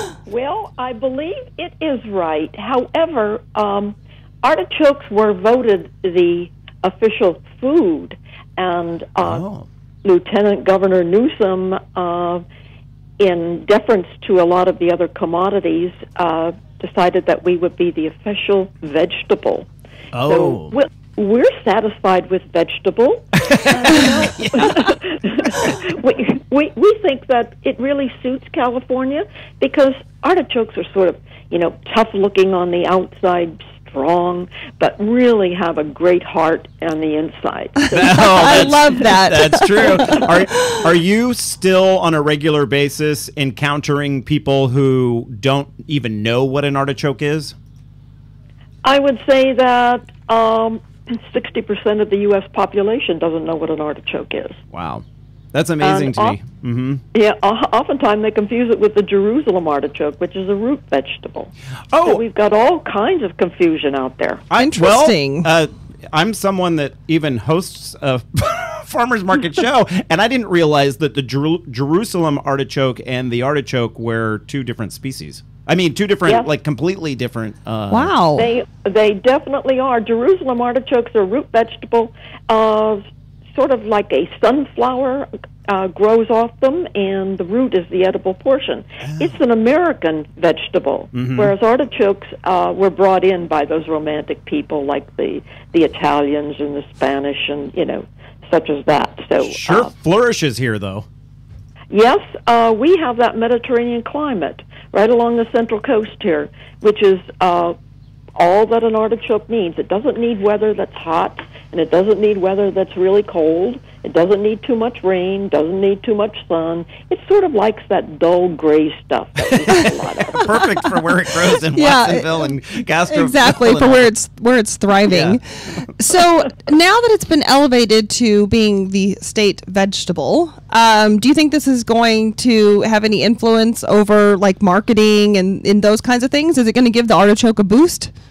well, I believe it is right. However, um, artichokes were voted the official food, and uh, oh. Lieutenant Governor Newsom, uh, in deference to a lot of the other commodities, uh, decided that we would be the official vegetable. Oh. So we're satisfied with vegetable. we, we, we think that it really suits California because artichokes are sort of, you know, tough looking on the outside, strong, but really have a great heart on the inside. So oh, I love that. That's true. Are, are you still on a regular basis encountering people who don't even know what an artichoke is? I would say that um, 60% of the U.S. population doesn't know what an artichoke is. Wow. That's amazing and to off, me. Mm-hmm. Yeah, oftentimes they confuse it with the Jerusalem artichoke, which is a root vegetable. Oh, so we've got all kinds of confusion out there. Interesting. Well, uh, I'm someone that even hosts a farmers market show, and I didn't realize that the Jer- Jerusalem artichoke and the artichoke were two different species. I mean, two different, yes. like completely different. Uh, wow. They they definitely are. Jerusalem artichokes are root vegetable, uh, sort of like a sunflower uh, grows off them, and the root is the edible portion. Oh. It's an American vegetable, mm-hmm. whereas artichokes uh, were brought in by those romantic people like the the Italians and the Spanish, and you know, such as that. So sure uh, flourishes here, though. Yes, uh, we have that Mediterranean climate right along the central coast here, which is uh, all that an artichoke needs. It doesn't need weather that's hot, and it doesn't need weather that's really cold. It doesn't need too much rain, doesn't need too much sun. It sort of likes that dull gray stuff Perfect for where it grows in yeah, Watsonville and Castro. Exactly for where it's where it's thriving. Yeah. so now that it's been elevated to being the state vegetable, um, do you think this is going to have any influence over like marketing and in those kinds of things? Is it going to give the artichoke a boost?